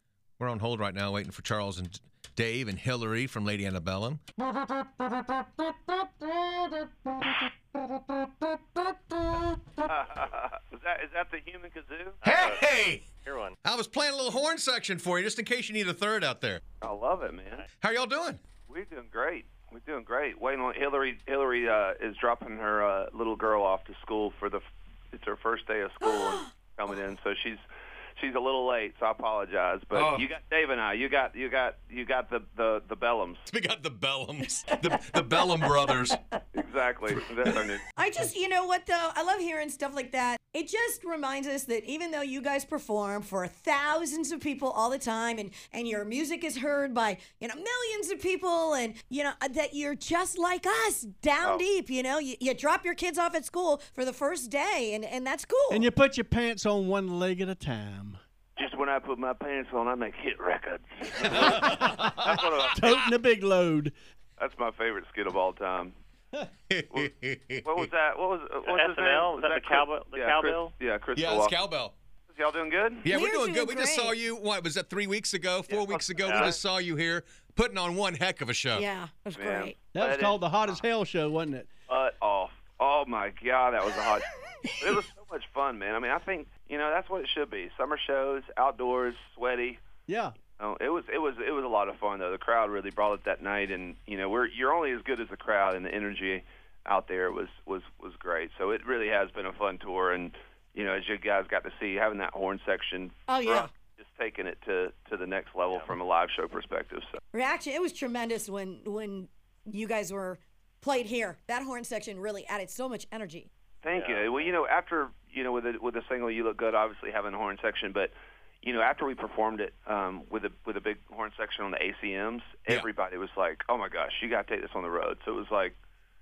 We're on hold right now, waiting for Charles and Dave and Hillary from Lady Antebellum. Is that is that the human kazoo? Hey! Here one. I was playing a little horn section for you, just in case you need a third out there. I love it, man. How y'all doing? We're doing great. We're doing great. Waiting on Hillary. Hillary uh, is dropping her uh, little girl off to school for the. f- It's her first day of school and coming in, so she's she's a little late. So I apologize, but Oh. you got Dave and I. You got you got you got the the the bellums. We got the Bellums, the, the Bellum brothers. Exactly. That's our new- I just, you know what though? I love hearing stuff like that. It just reminds us that even though you guys perform for thousands of people all the time and and your music is heard by, you know, millions of people and you know uh, that you're just like us down Oh. deep, you know? You, you drop your kids off at school for the first day and and that's cool. And you put your pants on one leg at a time. Just when I put my pants on, I make hit records. that's one of my, Toting a big load. that's my favorite skit of all time. What was that? What was uh, what was his name? SNL? Is that the Chris- cowbell- the yeah, cowbell? Chris, yeah, Chris. yeah, it's Walken. cowbell. Y'all doing good? Yeah, we're, We're doing, doing good. We just great. saw you. What was that? Three weeks ago, four Yeah. weeks ago. Yeah. We just saw you here putting on one heck of a show. yeah, that's Man, great. That was it called is the Hot as Hell show, wasn't it? butt off. Oh my god, that was a hot. it was so much fun, man. I mean, I think you know that's what it should be: summer shows, outdoors, sweaty. Yeah. Oh, it was it was it was a lot of fun though. The crowd really brought it that night, and you know we're you're only as good as the crowd, and the energy out there was was was great. So it really has been a fun tour, and you know as you guys got to see having that horn section. Oh, for yeah. us, Just taking it to, to the next level from a live show perspective. So reaction it was tremendous when when you guys were played here that horn section really added so much energy Thank you. Well, you know, after you know, with a, with a single, you look good. Obviously, having a horn section, but you know, after we performed it um, with a with a big horn section on the ACMs, Yeah. everybody was like, "Oh my gosh, you got to take this on the road." So it was like,